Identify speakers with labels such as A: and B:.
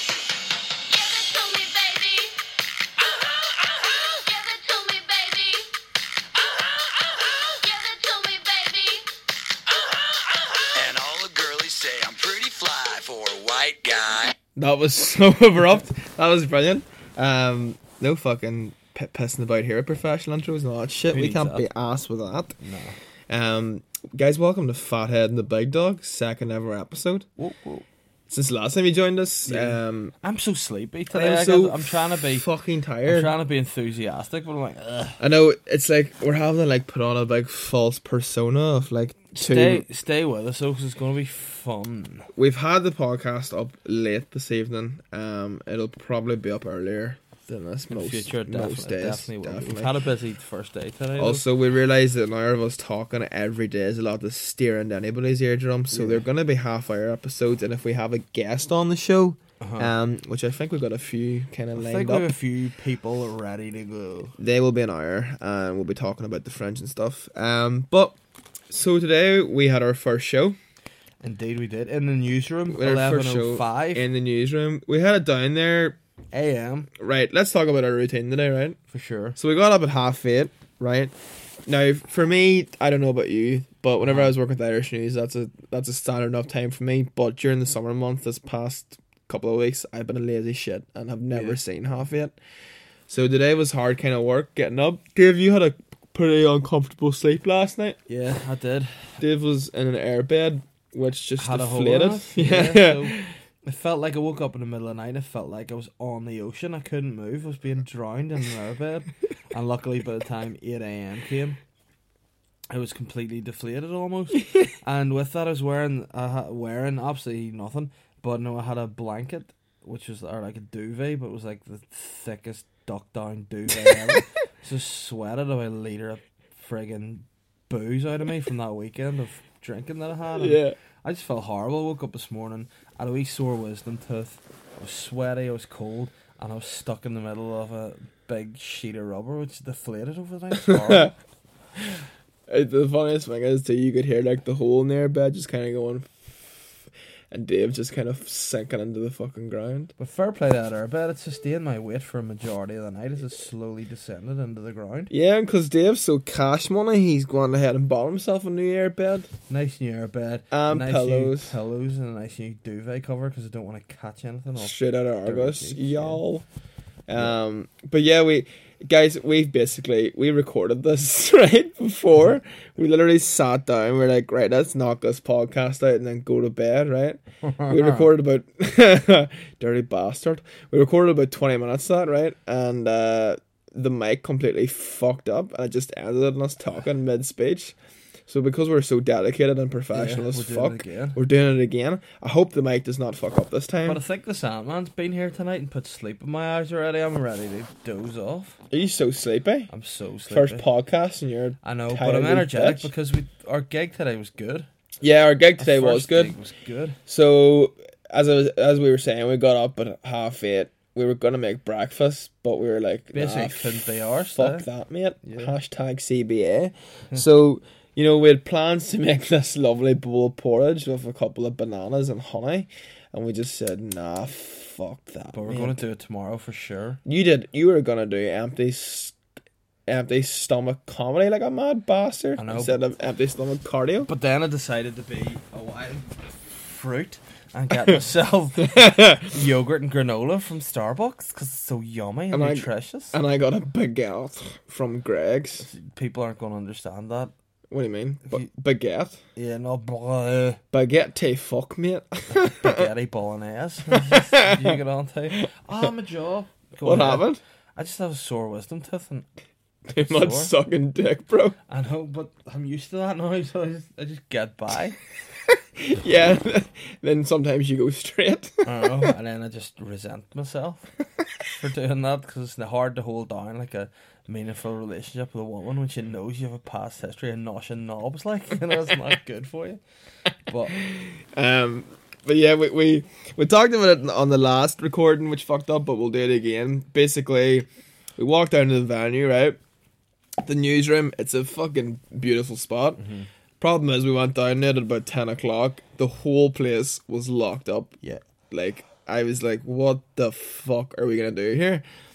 A: great guy.
B: That was so abrupt. That was brilliant. Um, no fucking p- pissing about here at professional intros and all that shit.
C: Who
B: we
C: needs
B: can't
C: that?
B: be ass with that.
C: No.
B: Um, guys, welcome to Fathead and the Big Dog, second ever episode.
C: Whoa, whoa.
B: Since the last time you joined us, um,
C: I'm so sleepy
B: I
C: today.
B: am
C: like,
B: so
C: I'm trying to be.
B: fucking
C: I'm
B: tired.
C: trying to be enthusiastic, but I'm like, ugh.
B: I know it's like we're having to like put on a like false persona of like two.
C: stay, stay with us, though, 'cause it's going to be fun.
B: We've had the podcast up late this evening. Um, it'll probably be up earlier than this
C: In the
B: most,
C: future, it
B: most
C: definitely, it
B: days.
C: definitely, will. be. We've had a busy first day today. though.
B: Also, we realise that an hour of us talking every day is a lot to steer into anybody's eardrums, so they're going to be half hour episodes. And if we have a guest on the show,
C: Uh-huh.
B: um, which I think we've got a few kind of
C: I
B: lined
C: think we have
B: up,
C: a few people ready to go.
B: they will be an hour, and we'll be talking about the French and stuff. Um, but so today we had our first show
C: Indeed, we did in the newsroom,
B: With our
C: eleven
B: first show
C: oh five
B: in the newsroom. We had it down there.
C: a.m.
B: Right, let's talk about our routine today, right?
C: for sure.
B: So we got up at half eight, right? Now for me, I don't know about you, but
C: Uh-huh.
B: whenever I was working with Irish News, that's a that's a standard enough time for me. But during the summer month, this past couple of weeks, I've been a lazy shit and have never
C: Yeah.
B: seen half eight. So today was hard kind of work getting up. Dave, you had a pretty uncomfortable sleep last night.
C: Yeah, I did.
B: Dave was in an airbed, which just
C: Had a hole in
B: deflated.
C: it.
B: yeah.
C: so it felt like I woke up in the middle of the night. It felt like I was on the ocean. I couldn't move. I was being drowned in an airbed. and luckily, by the time eight a.m. came, I was completely deflated almost. and with that, I was wearing I ha- wearing absolutely nothing. But no, I had a blanket, which was or like a duvet, but it was like the thickest duck down duvet ever. so sweated about a liter of friggin' booze out of me from that weekend of drinking that I had. And
B: yeah.
C: I just felt horrible. I woke up this morning, I had a wee sore wisdom tooth. I was sweaty, I was cold, and I was stuck in the middle of a big sheet of rubber which deflated over the night. It was horrible.
B: Uh, the funniest thing is too, you could hear like the hole in their bed just kind of going, and Dave just kind of sinking into the fucking ground.
C: but fair play to that airbed, it sustained my weight for a majority of the night as it slowly descended into the ground.
B: Yeah, because Dave's so cash money, he's going ahead and bought himself a new airbed.
C: Nice new airbed,
B: And
C: nice
B: pillows.
C: new pillows, and a nice new duvet cover because I don't want to catch anything off.
B: straight out of Argos,
C: Derby, yeah.
B: y'all. Um, but yeah, we guys, we've basically we recorded this right before we literally sat down. We're like, right, let's knock this podcast out and then go to bed, right? we recorded about dirty bastard. We recorded about twenty minutes of that right, and uh, the mic completely fucked up, and it just ended in us talking mid speech. So because we're so dedicated and professional
C: Yeah,
B: as
C: we're doing it
B: fuck,
C: again.
B: we're doing it again. I hope the mic does not fuck up this time.
C: But I think the Sandman's been here tonight and put sleep in my eyes already. I'm ready to doze off.
B: Are you so sleepy?
C: I'm so sleepy.
B: First podcast, and you're
C: I know,
B: Tired
C: but I'm
B: as
C: energetic
B: bitch.
C: because we our gig today was good.
B: yeah. Our gig
C: Our
B: today was
C: first
B: good.
C: gig was good.
B: So as I was, as we were saying, we got up at half eight. We were gonna make breakfast, but we were like, nah,
C: Basically, couldn't be ours.
B: fuck
C: eh?
B: that, mate.
C: Yeah.
B: Hashtag CBA. so you know we had plans to make this lovely bowl of porridge with a couple of bananas and honey, and we just said, nah, fuck that.
C: But we're
B: mate."
C: gonna do it tomorrow for sure.
B: You did. You were gonna do empty, s empty stomach comedy like a mad bastard
C: I know,
B: instead of empty stomach cardio.
C: But then I decided to be a wild fruit and get myself yogurt and granola from Starbucks because it's so yummy and,
B: And I-
C: nutritious.
B: And I got a baguette from Greg's.
C: People aren't gonna understand that.
B: What do you mean? Ba- baguette?
C: Yeah, no, blah,
B: Baguette te fuck, mate.
C: spaghetti bolognese. you get on to. Ah, my jaw. Go
B: what
C: ahead.
B: happened?
C: I just have a sore wisdom tooth and
B: Too much
C: Sore.
B: sucking dick, bro.
C: I know, but I'm used to that now, so I just, I just get by.
B: Yeah. then sometimes you go straight.
C: I don't know, Oh, and then I just resent myself for doing that because it's hard to hold down like a meaningful relationship with a woman when she knows you have a past history of noshing knobs. Like, you know, it's not good for you. But
B: Um, but yeah, we, we we talked about it on the last recording, which fucked up, but we'll do it again. Basically, we walked down to the venue, right? The newsroom. It's a fucking beautiful spot.
C: Mm-hmm.
B: Problem is, we went down there at about ten o'clock. The whole place was locked up.
C: yeah,
B: Like I was like, "What the fuck are we gonna do here?"